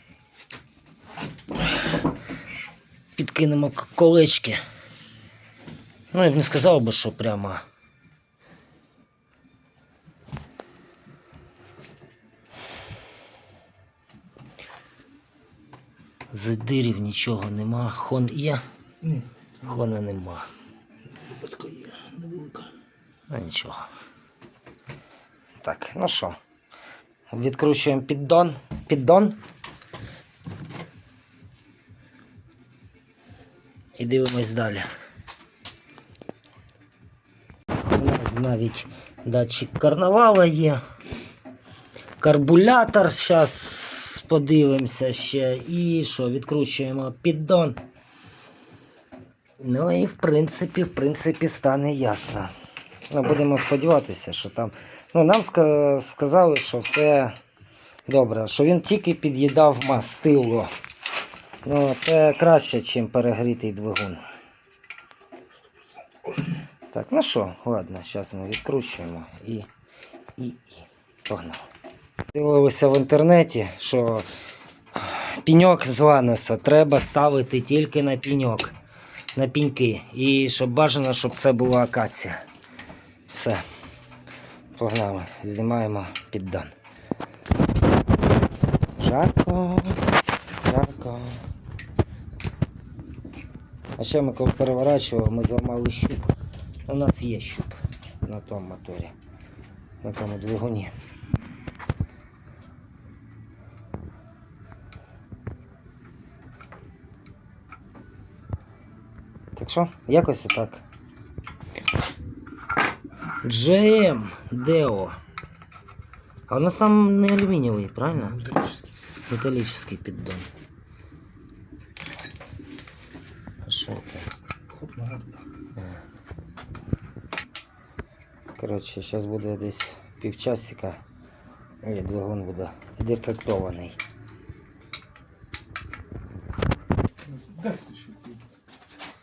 Підкинемо колечки. Ну, я б не сказав би, що прямо. Задирів нічого нема. Хон є, Ні, хона нема. батько є, невелика. Ну нічого. Так, ну що? Відкручуємо піддон. Піддон. І дивимось далі. У нас навіть датчик карнавала є. Карбулятор. Зараз подивимося ще. І що, відкручуємо піддон. Ну і в принципі, в принципі, стане ясно. Ну, будемо сподіватися, що там. Ну, нам сказали, що все добре, що він тільки під'їдав мастило. Ну, це краще, ніж перегрітий двигун. Так, ну що, ладно, зараз ми відкручуємо і, і, і погнали. Дивилися в інтернеті, що піньок з Ванеса треба ставити тільки на піньок, на піньки. І щоб бажано, щоб це була акація. Все. Погнали. Знімаємо піддан. Жарко. Жарко. А ще ми коли переворачували, ми зламали щуп. У нас є щуп на тому моторі. На тому двигуні. Так що, якось отак. GM Deo. А у нас там не алюминиевый, правильно? Металлический. Металлический поддон. Пошел а ты. Хоп, назад. Коротше, зараз буде десь півчасика і двигун буде дефектований.